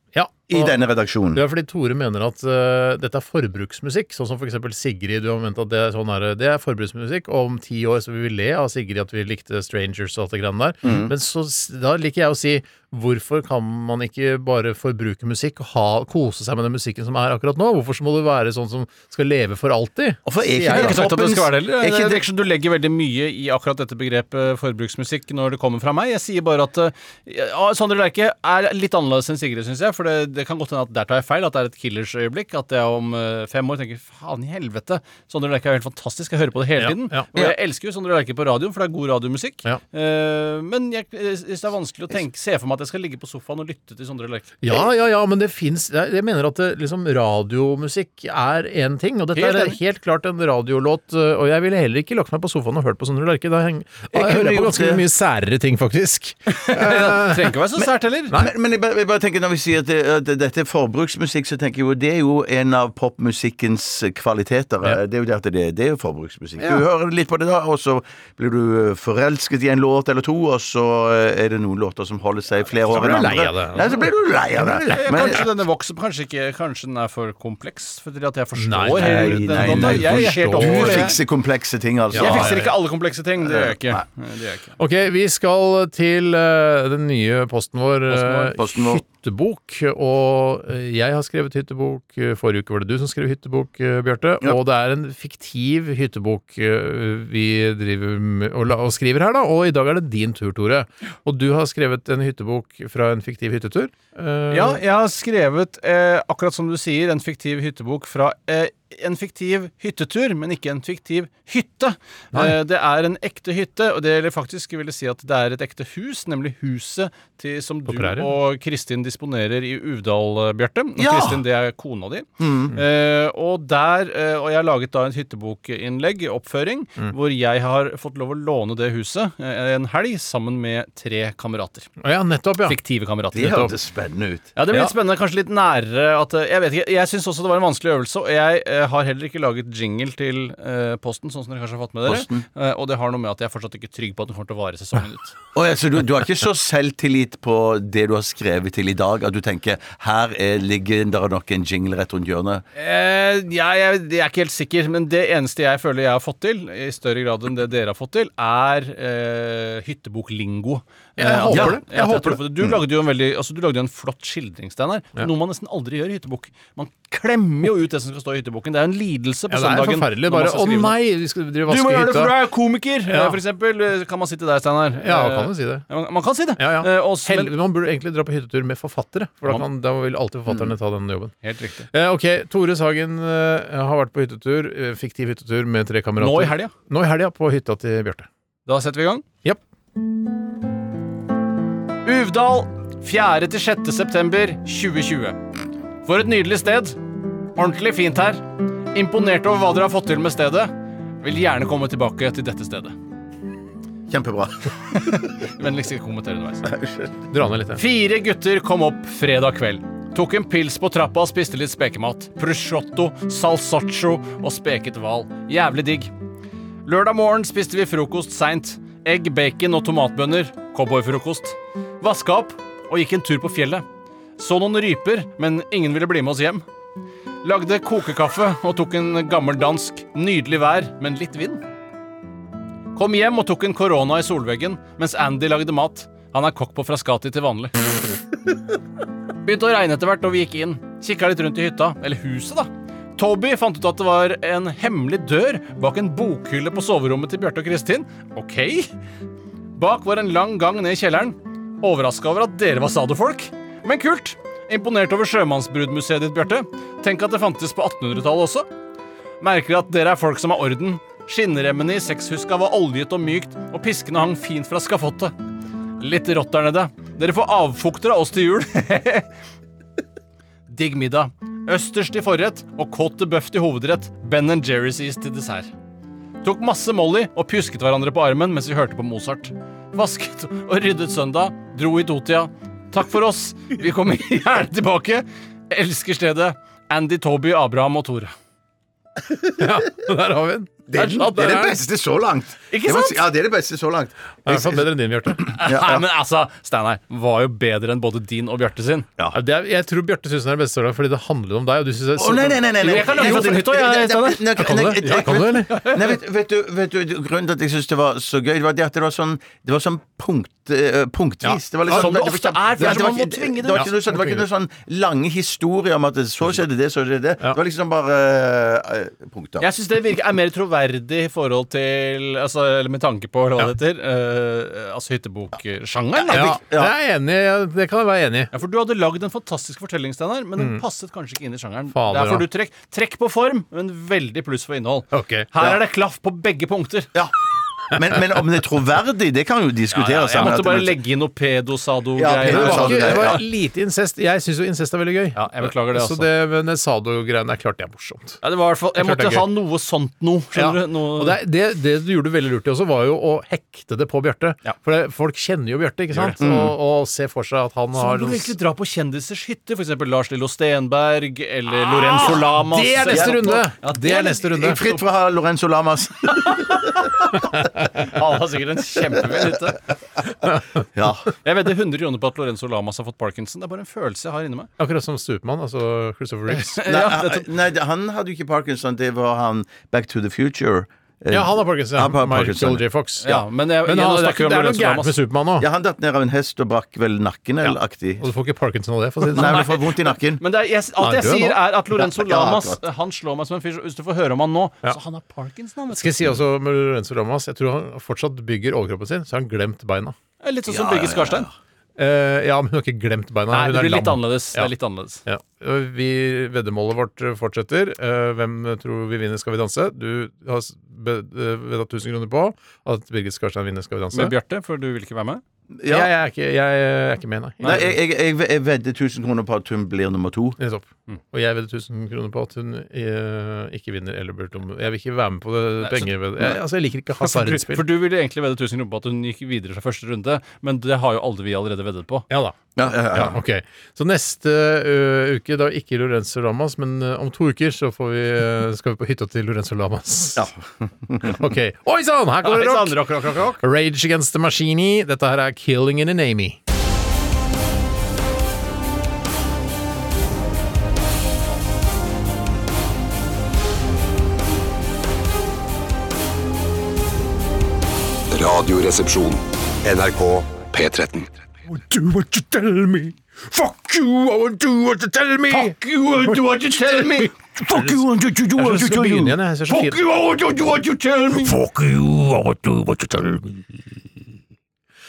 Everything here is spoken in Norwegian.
ja. I og- denne Det redaksjonen. er fordi Tore mener at eh, dette er forbruksmusikk, sånn som for eksempel Sigrid. Du har ment at det er, sånn her, det er forbruksmusikk, og om ti år så vil vi le av Sigrid at vi likte Strangers og alt det greiene der. Men så, s- da liker jeg å si hvorfor kan man ikke bare forbruke musikk og ha, kose seg med den musikken som er akkurat nå? Hvorfor så må du være sånn som skal leve for alltid? Hvorfor er Jeg har ikke sagt at det skal være det Er heller. ikke Det det- virker som du legger veldig mye i akkurat dette begrepet forbruksmusikk når det kommer fra meg. Jeg sier bare at uh, Sondre Lerche er litt annerledes enn Sigrid, syns jeg. For det, det kan godt hende at der tar jeg feil, at det er et killers øyeblikk. At jeg om eh, fem år tenker faen i helvete, Sondre Lerche er jo helt fantastisk, jeg hører på det hele Ja, tiden. ja. Og jeg elsker jo Sondre Lerche på radioen, for det er god radiomusikk. Ja. Eh, men jeg, jeg synes det er vanskelig å tenke, se for meg at jeg skal ligge på sofaen og lytte til Sondre Lerche. Ja, ja, ja, men det fins Jeg jeg mener at det, liksom, radiomusikk er én ting, og dette Helt er enig. helt klart en radiolåt. øh, Og jeg ville heller ikke lagt meg på sofaen og hørt på Sondre Lerche. Da heng- da kunne hører jeg gjort ganske det. mye særere ting, faktisk. Eh. Det trenger ikke å være så sært heller. Men, men jeg, bare, jeg bare tenker når vi sier at, det, at dette er forbruksmusikk, så tenker jeg jo det er jo en av popmusikkens kvaliteter. Ja. Det er jo det at det, det er jo forbruksmusikk. Du hører litt på det da, og så blir du forelsket i en låt eller to, og så eh, er det noen låter som holder seg i flere så år blir enn du andre. lei av det. Nei, så blir du lei av det. Ja, Men- Eh, kanskje denne vokser kanskje ikke Kanskje den er for kompleks? Fordi at jeg forstår Nei, hele nei, den nei, låta. nei, Jeg er helt forstår. opp du for det. fikser komplekse ting, altså. Jeg fikser ikke alle komplekse ting. Det gjør jeg ikke. Det gjør jeg ikke. Ok, vi skal til øh, den nye posten vår, øh, Posten vår. hyttebok. Og øh, jeg har skrevet hyttebok. øh, Forrige uke var det du som skrev hyttebok, øh, Bjarte. Ja. Og det er en fiktiv hyttebok øh, vi driver med og, la- og skriver her, da. Og i dag er det din tur, Tore. Og du har skrevet en hyttebok fra en fiktiv hyttetur. Eh, Ja, jeg har skrevet, eh, akkurat som du sier, en fiktiv hyttebok fra eh, en fiktiv hyttetur, men ikke en fiktiv hytte. Eh, det er en ekte hytte, og det eller faktisk vil jeg si at det er et ekte hus, nemlig huset til, som du prærien. og Kristin disponerer i Uvdal, eh, Bjarte. Og Ja! Kristin, det er kona di. Eh, og der, eh, og jeg har laget da en hyttebokinnlegg, oppføring, hvor jeg har fått lov å låne det huset eh, en helg sammen med tre kamerater. ja, nettopp, ja. Fiktive kamerater. Det hørtes spennende ut. Ja, det blir Ja. litt spennende. Kanskje litt nærere at eh, Jeg vet ikke, jeg syns også det var en vanskelig øvelse, og jeg eh, har heller ikke laget jingle til eh, Posten, sånn som dere kanskje har fått med dere. Eh, og det har noe med at jeg er fortsatt ikke trygg på at den kommer til å vare sesongen ut. Å, ja, så du, du har ikke så selvtillit på det du har skrevet til i dag, at du tenker her er, ligger det nok en jingle rett rundt hjørnet? Eh, jeg, jeg, jeg er ikke helt sikker, men det eneste jeg føler jeg har fått til, i større grad enn det dere har fått til, er eh, hytteboklingo. Jeg Eh, at- håper ja, det. at Jeg håper tror på Du lagde jo en veldig altså, Du lagde jo en flott skildring, Steinar. Noe man nesten aldri gjør i hyttebok. Man klemmer jo ut det som skal stå i hytteboken. Det er jo en ja. lidelse på Det er søndagen. forferdelig. når man Bare skal å skrive noe. nei, vi skal drive og Du må vaske gjøre det, for du hytta. er komiker, Ja. eh, for eksempel. Eh, Kan man si til deg, Steinar. Ja, eh, kan du si det. ja, Man, man kan si det. Ja, ja. Eh, og s- Hell, men, man burde egentlig dra på hyttetur med forfattere, for da, Ja. Mm. kan, da vil alltid forfatterne ta den jobben. helt riktig. Eh, ok, Tore Sagen eh, har vært på hyttetur, eh, fiktiv hyttetur med tre kamerater. Nå i helga. Nå i helga, på hytta til Bjarte. Da setter vi i gang. Japp. Uvdal, 4. til 6. september 2020. For et nydelig sted. Ordentlig fint her. Imponert over hva dere har fått til med stedet. Vil gjerne komme tilbake til dette stedet. Kjempebra. Vennligst ikke kommenter underveis. Dra ned litt. jeg. Fire gutter kom opp fredag kveld. Tok en pils på trappa og spiste litt spekemat. Prosciutto, salsaccio og speket hval. Jævlig digg. Lørdag morgen spiste vi frokost seint. Egg, bacon og tomatbønner. Cowboyfrokost. Vaska opp og gikk en tur på fjellet. Så noen ryper, men ingen ville bli med oss hjem. Lagde kokekaffe og tok en gammel dansk. Nydelig vær, men litt vind. Kom hjem og tok en korona i solveggen mens Andy lagde mat. Han er kokk på Frascati til vanlig. Begynte å regne etter hvert, og vi gikk inn. Kikka litt rundt i hytta. Eller huset, da. Toby fant ut at det var en hemmelig dør bak en bokhylle på soverommet til Bjarte og Kristin. Ok. Bak var en lang gang ned i kjelleren. Overraska over at dere var sadofolk. Men kult. Imponert over sjømannsbrudmuseet ditt, Bjarte. Tenk at det fantes på 1800-tallet også. Merker at dere er folk som har orden. Skinnremmene i sekshuska var oljet og mykt, og piskene hang fint fra skafottet. Litt rått der nede. Dere får avfukter av oss til jul. Digg middag. Østers til forrett og kåt til bøff til hovedrett. Ben Jerry's is til dessert. Tok masse Molly og pjusket hverandre på armen mens vi hørte på Mozart. Vasket og ryddet søndag. Dro i totida. Takk for oss. Vi kommer gjerne tilbake. Elsker stedet. Andy, Toby, Abraham og Tore. Ja, der har vi den. Det er, sant, det er det det er. beste så langt. Ikke Det var- sant? Ja, det er det beste så langt. Det er i hvert fall bedre enn din, Bjarte. Nei, men altså, Steinar var jo bedre enn både din og Bjarte sin. Ja, Eh, det er- Jeg tror Bjarte syns den er den beste så langt, fordi det handler om deg. Og du synes det er Å, nei, nei, nei, nei, Jo, jeg kan lage fra din hytte, jeg, Nei, Steinar. nei, Kan du det? Ja, kan du det, eller? Nei, vet, vet, du, vet du, grunnen til at jeg syntes det var så gøy, det var det at det var sånn, det var sånn punkt, eh, punktvis. Ja, Det var liksom- som det ofte er, for Ja, man var må ikke- tvinge det. det. Var Ja, ikke, noe sånn, det var ikke noe sånn lange historier om at det- så skjedde det, så skjedde det. Ja. Det var liksom bare eh, punkter. Jeg syns det virker er mer troverdig i forhold til altså, Eller med tanke på eller hva det heter. eh, altså hytteboksjangeren. Ja, Ja. det er jeg enig i. Det kan jeg være enig i. ja, for du hadde lagd en fantastisk fortelling, Steinar, men den passet kanskje ikke inn i sjangeren. Mm. Fader, Der får ja. du trekk. Trekk på form, men veldig pluss for innhold. Ok. Her er det klaff på begge punkter. Ja. Men, men om det er troverdig, det kan jo diskuteres. jeg men at måtte det- bare legge inn noe Ja, pedo-sado-greier. Det pedo- var, sa du ikke, det, det ja. var lite incest. Jeg syns jo incest er veldig gøy. Ja, jeg beklager det, Så altså. det, men det sado-greiene er klart det er morsomt. ja, det var i hvert fall, jeg Det er klart det måtte er ha gøy. noe sånt noe. Skjønner Ja. du? Noe, Og det, er- det, det du gjorde veldig lurt i også, var jo å hekte det på Bjarte. Ja. For det, folk kjenner jo Bjarte, ikke sant? Og, og ser for seg at han Så har må Sånn, du egentlig dra på kjendisers hytte, f.eks. Lars Lillo Stenberg eller Lorenzo Lamas. Ah, Det er neste eller noe runde! sånt. Ja, Det er neste runde. Fritt fra Lorenzo Lamas. Han har sikkert en kjempefin hytte. Ja. Jeg vedder 100 kroner på at Lorenzo Lamas har fått parkinson. Det er bare en følelse jeg har inni meg. Akkurat som Stupemann, altså Christopher Riggs. Nei, eh, nei, han hadde jo ikke Parkinson, det var han Back to the Future. Eh, Ja, han har parkinson. Han har parkinson. Michael J. Fox. Ja, men jeg- men han, igjen, det, nå er, snakker ikke- vi om det er noe Lorenzo gærent Lamas. med Supermann nå. Ja, han datt ned av en hest og brakk vel nakken eller aktig. Og du får ikke parkinson av det, for å si det Nei, sånn. du får vondt i nakken. Men det er, jeg, alt Han er jeg død sier, nå. er at Lorenzo Ja, ja, Lamas akkurat. Han slår meg som en fyr. så Hvis du får høre om han nå Ja. Så han har parkinson, han. vet Skal jeg si også med Lorenzo Lamas, jeg tror han fortsatt bygger overkroppen sin, så har han glemt beina. du. Litt sånn som Birgit Skarstein. Eh, ja, men hun har ikke glemt beina. Nei, hun det er blir litt lam. annerledes. Det Ja. er litt annerledes. Ja. og Vi, veddemålet vårt fortsetter. Eh, Hvem tror vi vinner Skal vi danse? Du har s- be- eh, vedda 1000 kroner på at Birgit Skarstein vinner Skal vi danse. Med Bjarte, for du vil ikke være med? Jeg, Ja. jeg, er ikke, jeg er ikke med, nei. Nei, jeg, jeg, jeg, jeg vedder 1000 kroner på at hun blir nummer to. Nettopp. Og jeg vedder 1000 kroner på at hun eh, ikke vinner eller blir tom. Jeg vil ikke være med på det pengeved... Jeg, altså, jeg liker ikke For du, hasardspill. for du ville egentlig vedde 1000 kroner på at hun gikk videre fra første runde, men det har jo alle vi allerede veddet på. Ja da. Ja, ja, ja. Ja, ok. Så neste ø, uke, da ikke Lorenzo Lamas, men ø, om to uker så får vi, ø, skal vi på hytta til Lorenzo Lamas. Ja. ok. Oi sann, her kommer det rock! Rock, rock, rock, rock. Rage Against the Machine. Dette her er Killing in an Amy. Radioresepsjon. NRK P13. Do what you tell me. Fuck you, I won't do what you tell me. Fuck you, I won't do what you tell me. Fuck you, I won't do what you tell me. Jeg ser så fin-